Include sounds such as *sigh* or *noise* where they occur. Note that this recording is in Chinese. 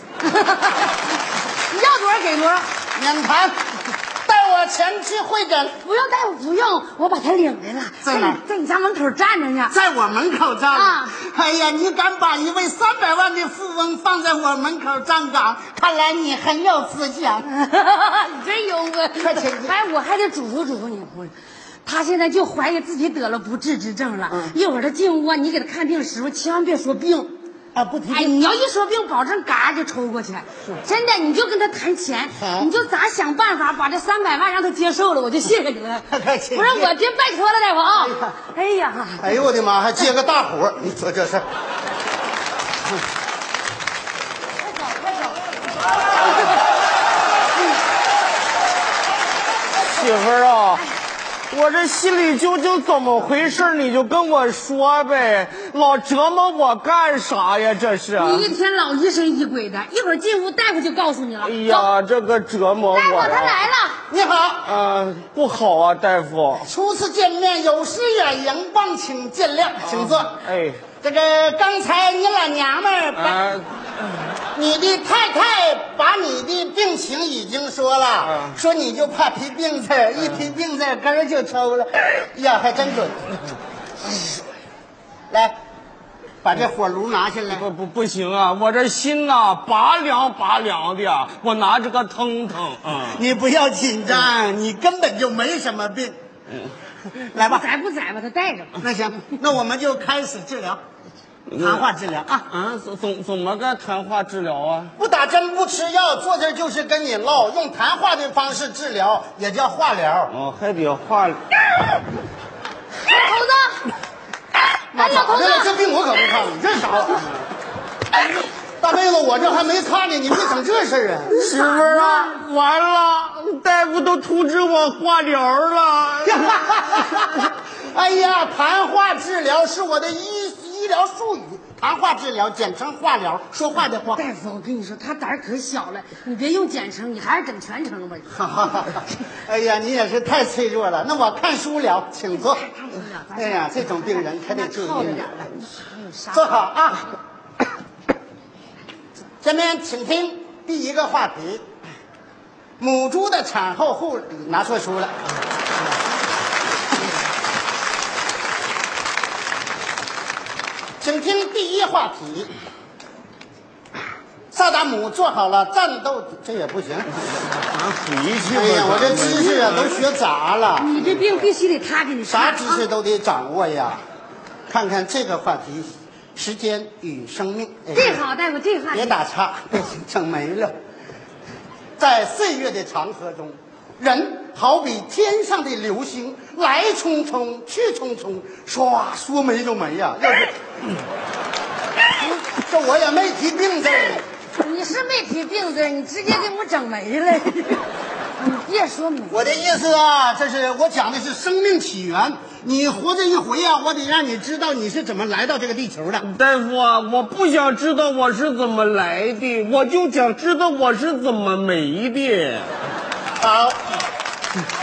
你要多少给多少。免谈，带我前去会诊，不用，大夫不用，我把他领来了，在哪儿在你家门口站着呢。在我门口站着。啊哎呀，你敢把一位三百万的富翁放在我门口站岗，看来你很有思想。 *laughs* 你真幽默！快请进哎，我还得嘱咐嘱咐你，不是，他现在就怀疑自己得了不治之症了。一会儿他进屋啊，你给他看病的时候千万别说病。啊，不提哎，病。你要一说病，保证嘎就抽过去。真的，你就跟他谈钱好，你就咋想办法把这三百万让他接受了，我就谢谢你 *laughs* 了。快请进不是，我真拜托了，大夫啊！哎呀，哎呦我的妈，还接个大活儿你说这事儿。快走快走！媳妇儿啊，我这心里究竟怎么回事儿，你就跟我说呗，老折磨我干啥呀？这是，你一天老疑神疑鬼的，一会儿进屋大夫就告诉你了。哎走，呀，这个折磨大夫我他呀！来了，你好。啊、不好啊，大夫。初次见面，有失远迎，望请见谅，请坐。哎，这个刚才你老娘们儿啊、把、你的太太把你的病情已经说了，啊说你就怕提病字儿，一提病字儿根儿就抽了。哎呀，还真准。来，把这火炉拿下来。不不不行啊，我这心呐、拔凉拔凉的，我拿这个腾腾啊。你不要紧张，你根本就没什么病。来吧不，宰不宰吧，他带着吧。那行，那我们就开始治疗，谈话治疗啊。啊，怎怎怎么个谈话治疗啊？不打针不吃药，坐这儿就是跟你唠，用谈话的方式治疗，也叫化疗。哦，还得话。老头子，哎，老头这子，这病我可没看过，你这啥玩意儿？大妹子，我这还没看呢，你别整这事儿啊！媳妇儿啊，完了，大夫都通知我化疗了。哎呀，谈话治疗是我的医医疗术语，谈话治疗简称化疗，说话的 *laughs* 话。大夫，我跟你说，他胆儿可小了，你别用简称，你还是整全称吧。哈哈哈哈哎呀，你也是太脆弱了。那我看书聊，请坐。看什么呀？哎呀，这种病人可得注靠着意点了儿。了。还有啥？坐好啊。 *coughs* 下面请听第一个话题：母猪的产后护理。拿错书了。请听第一话题：萨达姆做好了战斗，这也不行。回去吧。哎呀，我这知识啊都学杂了，你这病必须得他给你啥看知啊识都得掌握呀。看看这个话题，时间与生命。哎这好，大夫，这话别打岔， *laughs* 被整没了。在岁月的长河中，人好比天上的流星，来匆匆，去匆匆，唰，说没就没呀、要是，嗯这我也没提病字儿呢。你是没提病字儿，你直接给我整没了。你别说没，我的意思啊，这是我讲的是生命起源。你活这一回啊呀、我得让你知道你是怎么来到这个地球的。大夫啊，我不想知道我是怎么来的，我就想知道我是怎么没 *laughs* 的。好，